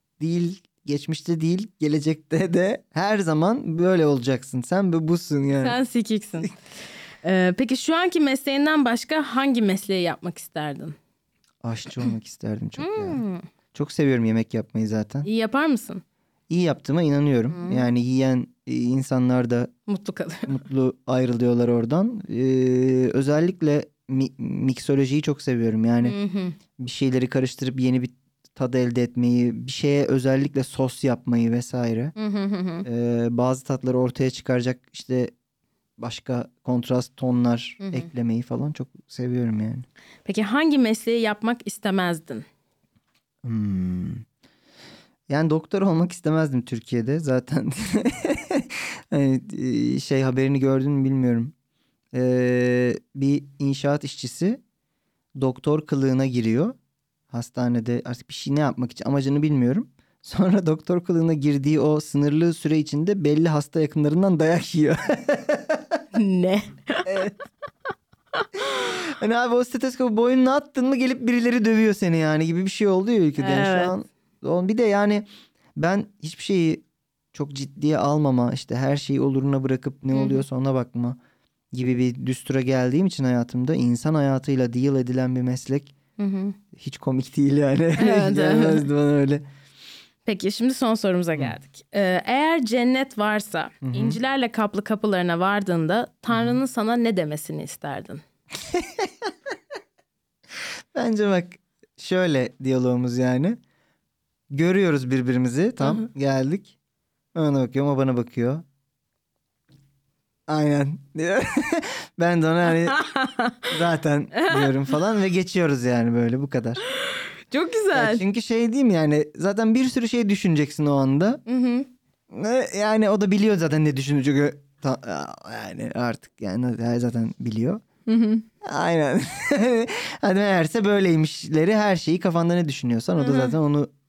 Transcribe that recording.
değil, geçmişte değil, gelecekte de her zaman böyle olacaksın. Sen bu busun yani. Sen sikiksin. Ee, peki şu anki mesleğinden başka hangi mesleği yapmak isterdin? Aşçı olmak isterdim çok ya. Hmm, Çok seviyorum yemek yapmayı zaten. İyi yapar mısın? İyi yaptığıma inanıyorum. Hmm. Yani yiyen e, insanlar da Mutlu kalır. mutlu ayrılıyorlar oradan. Ee, özellikle mi- miksolojiyi çok seviyorum. Yani Hı hı. bir şeyleri karıştırıp yeni bir tadı elde etmeyi, bir şeye özellikle sos yapmayı vesaire. Hı hı hı hı. Ee, bazı tatları ortaya çıkaracak işte başka kontrast tonlar Hı hı. eklemeyi falan çok seviyorum yani. Peki hangi mesleği yapmak istemezdin? Hmm. Yani doktor olmak istemezdim Türkiye'de zaten. Hani, e, şey haberini gördün mü bilmiyorum. Ee, bir inşaat işçisi doktor kılığına giriyor. Hastanede artık bir şey ne yapmak için amacını bilmiyorum. Sonra doktor kılığına girdiği o sınırlı süre içinde belli hasta yakınlarından dayak yiyor. ne? hani abi o stetoskopu boynuna attın mı gelip birileri dövüyor seni yani gibi bir şey oldu ya ülkede. Yani Evet. Şu an Oğlum bir de yani ben hiçbir şeyi çok ciddiye almama işte her şeyi oluruna bırakıp ne Hı hı. oluyorsa ona bakma gibi bir düstura geldiğim için hayatımda insan hayatıyla deal edilen bir meslek Hı hı. hiç komik değil yani. evet. Gelmezdi bana öyle. Peki şimdi son sorumuza geldik. Ee, eğer cennet varsa hı. incilerle kaplı kapılarına vardığında Tanrı'nın sana ne demesini isterdin? Bence bak şöyle diyalogumuz yani. Görüyoruz birbirimizi tam Hı geldik. Ona bakıyor o bana bakıyor. Aynen. diyor. ben de ona hani zaten diyorum falan ve geçiyoruz yani böyle bu kadar. Çok Ya güzel. çünkü şey diyeyim yani zaten bir sürü şey düşüneceksin o anda. Hı hı. Ne- Yani o da biliyor zaten ne düşündüğünü. Ta- Yani artık yani zaten biliyor. Hı hı. Aynen. hani meğerse böyleymişleri her şeyi kafanda ne düşünüyorsan o da Hı hı. zaten onu